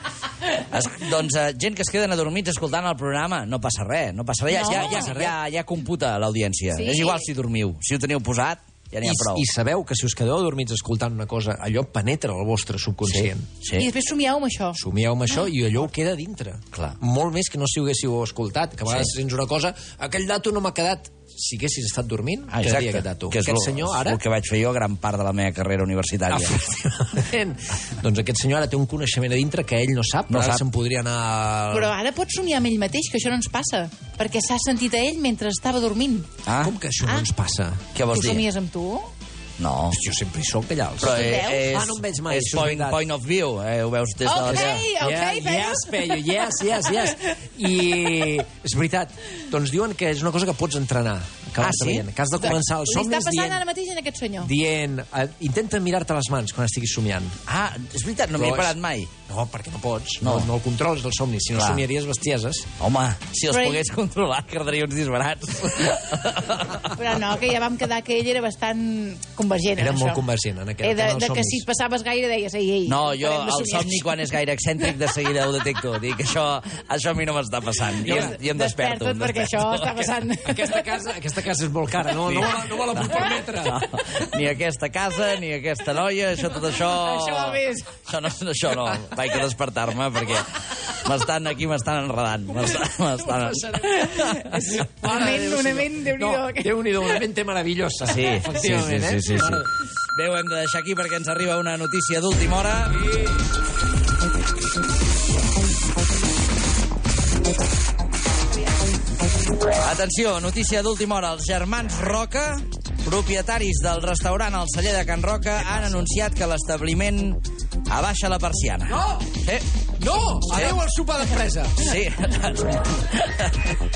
Es, doncs eh, gent que es queden adormits escoltant el programa, no passa res, no passa res. Ja, No. ja, ja, ja, ja computa l'audiència. Sí. És igual si dormiu, si ho teniu posat, ja n'hi I, ha prou. I sabeu que si us quedeu adormits escoltant una cosa, allò penetra el vostre subconscient. Sí, I després somieu amb això. Ah. Somieu amb això i allò ho queda a dintre. Clar. Molt més que no si ho haguéssiu escoltat, que a vegades Sí. sí. sents una cosa, aquell dato no m'ha quedat. Si haguessis estat dormint, Ah, quedaria exacte, aquest dato. que és aquest lo- senyor ara... el que vaig fer jo gran part de la meva carrera universitària. Efectivament. doncs aquest senyor ara té un coneixement a dintre que ell no sap, No però ara sap. se'n podria anar... Però ara pot somiar amb ell mateix, que això no ens passa, perquè s'ha sentit a ell mentre estava dormint. Ah? Com que això no ens passa? Què vols tu dir? somies amb tu? No. Jo sempre hi soc allà. Però eh, és, Ah, no em veig mai. és això point, veritat. point of view, eh, ho veus des de la Ok, teva. ok, Yeah, yes, Peyu, yes, yes, yes. I és veritat, doncs diuen que és una cosa que pots entrenar. Que Ah, vas sí? veient, Que has de començar els Li està somnis passant dient... ara mateix en aquest senyor. dient eh, intenta mirar-te les mans quan estiguis somiant. Ah, és veritat, no Però m'hi he és- parat mai. No, perquè no pots. No. No, no el controles, el somni. Si no Clar. somiaries bestieses... Home, si els Però ell- pogués controlar, quedaria uns disbarats. Però no, que ja vam quedar que ell era bastant convergent Era en molt això. convergent en aquest eh, de, tema dels de que somnis. si et passaves gaire deies, ei, ei. No, jo parem de el somiar. somni quan és gaire excèntric de seguida ho detecto. Dic, això, això a mi no m'està passant. I, em, i em desperto. Desperta't, em perquè desperto. això està passant. Aquesta casa, aquesta casa és molt cara, no, no, me la, no me la puc permetre. Ni aquesta casa, ni aquesta noia, això tot això... Això va més. Això no, això no. Vaig a despertar-me perquè m'estan aquí, m'estan enredant. M'estan... m'estan- Una ment, una ment, No, Déu-n'hi-do. Déu-n'hi-do, una mente meravellosa. Sí, sí, sí, Efectivament, sí, eh? sí, sí. Bé, ho hem de deixar aquí perquè ens arriba una notícia d'última hora. Atenció, notícia d'última hora. Els germans Roca, propietaris del restaurant El Celler de Can Roca, han anunciat que l'establiment abaixa la persiana. No! Sí. No! Adéu al sopar d'empresa! Sí.